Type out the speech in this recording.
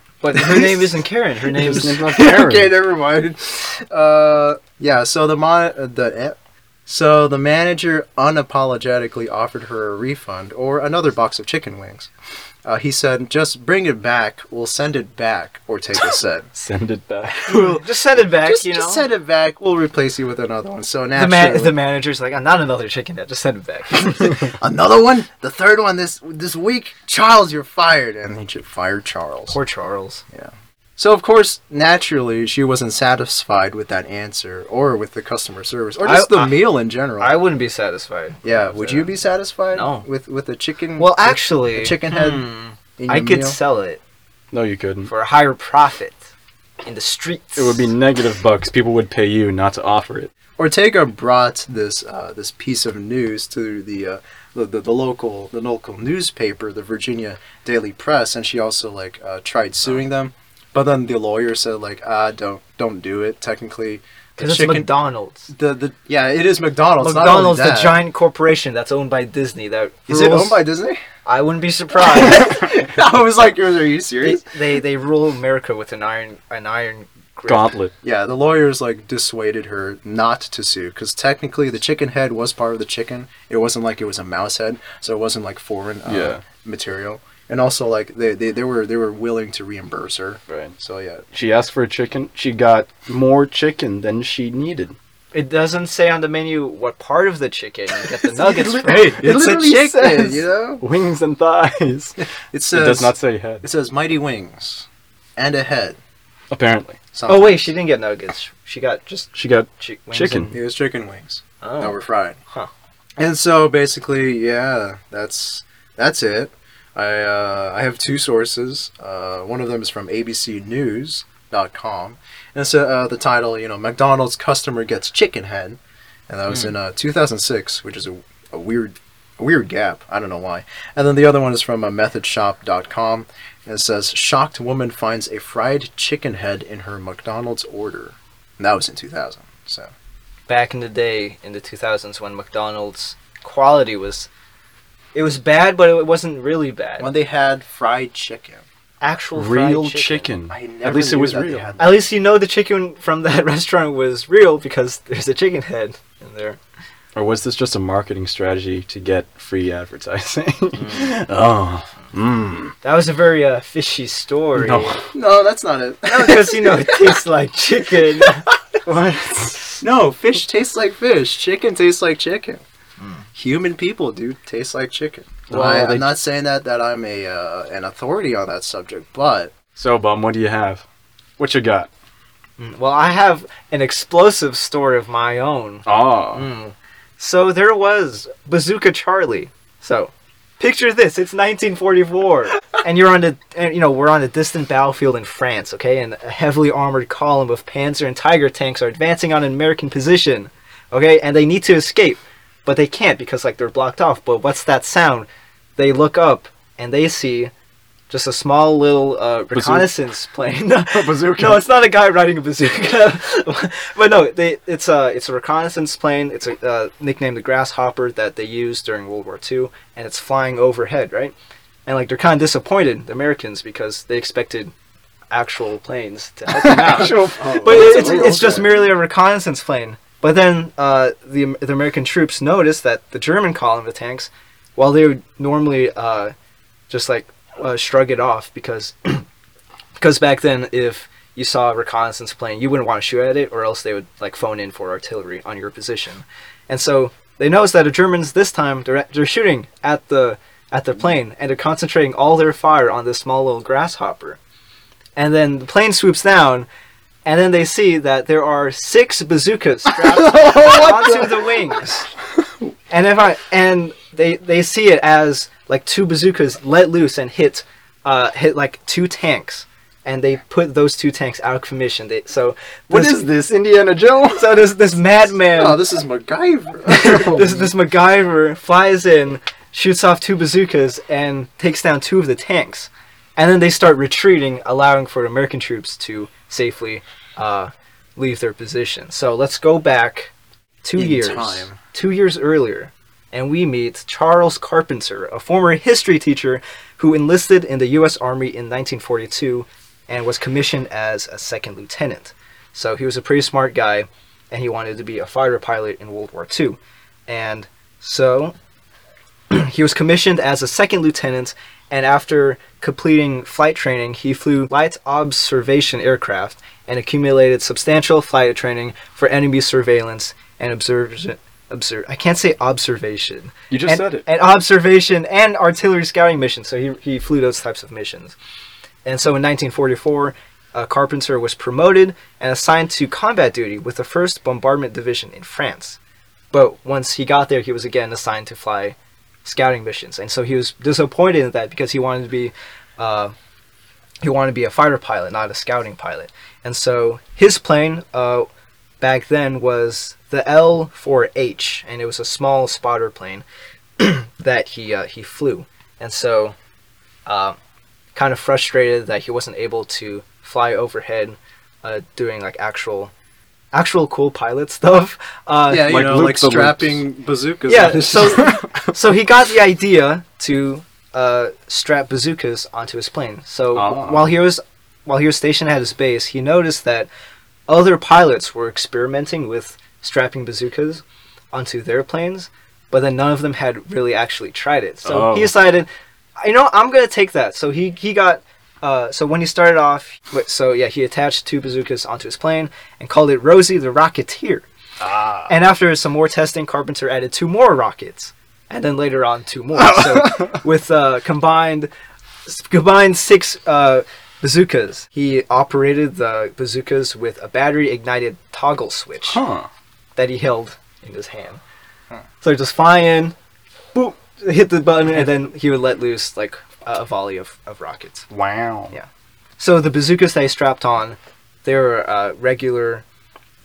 But her name isn't Karen. Her name His is name's not Karen. okay, never mind. Uh, yeah, so the mon- uh, the eh, so the manager unapologetically offered her a refund or another box of chicken wings. Uh, he said, "Just bring it back. We'll send it back." Ortega said, Send it back. just send it back. just, you know, just send it back. We'll replace you with another one." So the man, naturally, the manager's like, "Oh, not another chicken. Dad. Just send it back. another one, the third one this this week. Charles, you're fired, and he should fire Charles. Poor Charles. So of course, naturally, she wasn't satisfied with that answer, or with the customer service, or I- just the I- meal in general. I wouldn't be satisfied. Yeah, would you be satisfied No. with with a chicken? Well, with actually, a chicken head hmm, in your I could meal? sell it No, you couldn't. for a higher profit in the streets. It would be negative bucks. People would pay you not to offer it. Ortega brought this uh, this piece of news to the, uh, the, the the local the local newspaper, the Virginia Daily Press, and she also like uh, tried suing them, but then the lawyer said like ah don't don't do it technically. The because it's McDonald's. the, the yeah it is McDonald's. not only McDonald's, the that. giant corporation that's owned by Disney. That Is it rules, owned by Disney? I wouldn't be surprised. I was like, are you they, serious? they they rule America with an iron an iron grip. Gauntlet. Yeah, the lawyers like dissuaded her not to sue because technically the chicken head was part of the chicken. It wasn't like it was a mouse head, so it wasn't like foreign uh, Yeah. material. And also like they, they, they were they were willing to reimburse her. Right. So yeah, She asked for a chicken. She got more chicken than she needed. It doesn't say on the menu what part of the chicken you get the nuggets from. Hey, it it's literally a chicken, says you know. wings and thighs. It It says does not say head. it says mighty wings and a head. Apparently, Oh wait, she didn't get nuggets. She got just she got chick- wings Chicken. and- it was chicken wings oh. that were fried. Huh. And so basically, yeah, that's that's it. I uh, I have two sources. Uh, one of them is from abcnews.com. And so uh, the title, you know, McDonald's customer gets chicken head, and that was in uh, 2006, which is a, a weird a weird gap. I don't know why. And then the other one is from uh, methodshop.com. And it says shocked woman finds a fried chicken head in her McDonald's order. And that was in 2000. So back in the day in the 2000s when McDonald's quality was it was bad but it wasn't really bad. when they had fried chicken. Actual fried real chicken. chicken. I never At least it knew was that they real. had that. At least you know the chicken from that restaurant was real because there's a chicken head in there. Or was this just a marketing strategy to get free advertising? oh, mm. That was a very uh, fishy story. No. No, that's not it. Because you know it tastes like chicken. no, fish tastes like fish. Chicken tastes like chicken. Human people do taste like chicken. Well, I, Oh, they- am not saying that that I'm a uh, an authority on that subject, but So, Bum, what do you have? What you got? Well, I have an explosive story of my own. Oh, Mm. So there was Bazooka Charlie. So picture this: it's 1944, and you're on the, and, you know, we're on a distant battlefield in France. Okay, and a heavily armored column of Panzer and Tiger tanks are advancing on an American position. Okay, and they need to escape, but they can't because like they're blocked off. But what's that sound? They look up and they see just a small little uh, reconnaissance plane. A bazooka. No, it's not a guy riding a bazooka. but no, they, it's a it's a reconnaissance plane. It's a uh, nicknamed the Grasshopper that they used during World War II, and it's flying overhead, right? And like they're kind of disappointed, the Americans, because they expected actual planes to help them out. But that's it's, a Oh, it's, real just plane. merely a reconnaissance plane. But then uh, the the American troops noticed that the German column of tanks, while they would normally uh, just like uh, shrug it off because because back then if you saw a reconnaissance plane, you wouldn't want to shoot at it, or else they would like phone in for artillery on your position. And so they noticed that the Germans this time they're, they're shooting at the at the plane and they're concentrating all their fire on this small little grasshopper. And then the plane swoops down, and then they see that there are six bazookas strapped onto the wings. And if I and they they see it as like two bazookas let loose and hit uh, hit like two tanks, and they put those two tanks out of commission. They, so What this- is this, Indiana Jones? so this this madman Oh, this is MacGyver. Oh, this this MacGyver flies in, shoots off two bazookas, and takes down two of the tanks, and then they start retreating, allowing for the American troops to safely uh, leave their position. So let's go back two In years, time. two years earlier, and we meet Charles Carpenter, a former history teacher who enlisted in the U.S. Army in 1942 and was commissioned as a second lieutenant. So he was a pretty smart guy, and he wanted to be a fighter pilot in World War II. And so he was commissioned as a second lieutenant, and after completing flight training, he flew light observation aircraft and accumulated substantial flight training for enemy surveillance and observation. Observe. I can't say observation. You just and, said it. And observation and artillery scouting missions. So he, he flew those types of missions. And so in 1944, uh, Carpenter was promoted and assigned to combat duty with the 1st Bombardment Division in France. But once he got there, he was again assigned to fly scouting missions, and so he was disappointed in that because he wanted to be, uh, he wanted to be a fighter pilot, not a scouting pilot. And so his plane uh, back then was the L4H, and it was a small spotter plane that he uh, he flew, and so uh, kind of frustrated that he wasn't able to fly overhead, uh, doing like actual. Actual cool pilot stuff. Uh, yeah, you Like know, Luke like the Loops. strapping bazookas. on yeah, his- so so he got the idea to uh, strap bazookas onto his plane. So Ah. while he was while he was stationed at his base, he noticed that other pilots were experimenting with strapping bazookas onto their planes, but then none of them had really actually tried it. So Oh. he decided, you know, I'm gonna take that. So he he got. Uh, so when he started off, but- so yeah, he attached two bazookas onto his plane and called it Rosie the Rocketeer. Ah. And after some more testing, Carpenter added two more rockets, and then later on two more. so with uh, combined s- combined six uh, bazookas, he operated the bazookas with a battery ignited toggle switch Huh. that he held in his hand. So he'd just fly in, boop, hit the button, and then he would let loose like a volley of, of rockets. Wow. Yeah. So the bazookas they strapped on, they were uh, regular,